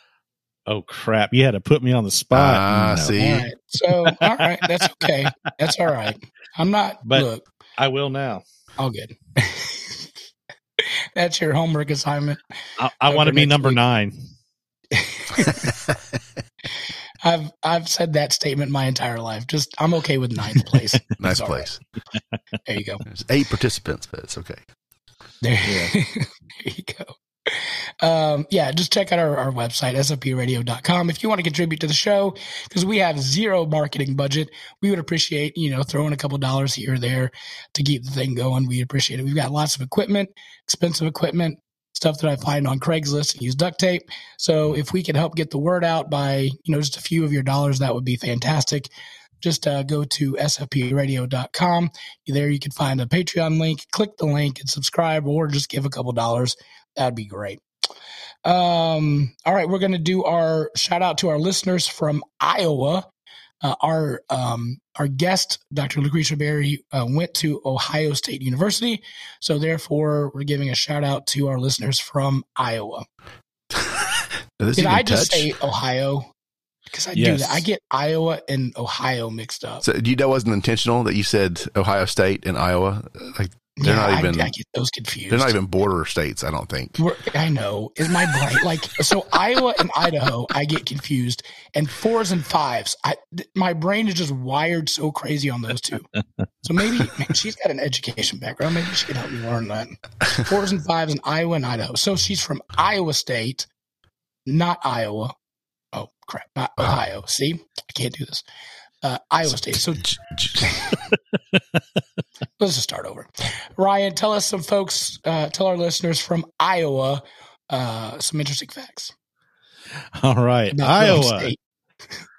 Oh crap! You had to put me on the spot. Ah, no. see. All right. So, all right, that's okay. That's all right. I'm not. But look, I will now. All good. that's your homework assignment. I, I want to be number week. nine. I've I've said that statement my entire life. Just I'm okay with ninth place. nice place. Right. There you go. There's eight participants, but it's okay. There, yeah. there you go um, yeah, just check out our, our website, sfpradio.com. If you want to contribute to the show, because we have zero marketing budget, we would appreciate, you know, throwing a couple dollars here or there to keep the thing going. We appreciate it. We've got lots of equipment, expensive equipment, stuff that I find on Craigslist and use duct tape. So if we can help get the word out by, you know, just a few of your dollars, that would be fantastic just uh, go to sfpradio.com. There you can find a Patreon link, click the link and subscribe, or just give a couple dollars. That'd be great. Um, all right, we're going to do our shout out to our listeners from Iowa. Uh, our um, our guest, Dr. Lucretia Berry, uh, went to Ohio State University, so therefore we're giving a shout out to our listeners from Iowa. Did I just touch? say Ohio? Because I yes. do that. I get Iowa and Ohio mixed up. So you, that wasn't intentional that you said Ohio State and Iowa. Like They're yeah, not even. I, I get those confused. they're not even border states. I don't think. I know. Is my brain like so? Iowa and Idaho, I get confused, and fours and fives. I th- my brain is just wired so crazy on those two. So maybe man, she's got an education background. Maybe she can help me learn that. Fours and fives in Iowa and Idaho. So she's from Iowa State, not Iowa. Oh crap, not uh-huh. Ohio. See, I can't do this. Uh, Iowa State. So J- j- let's just start over. Ryan, tell us some folks, uh, tell our listeners from Iowa uh, some interesting facts. All right, about Iowa.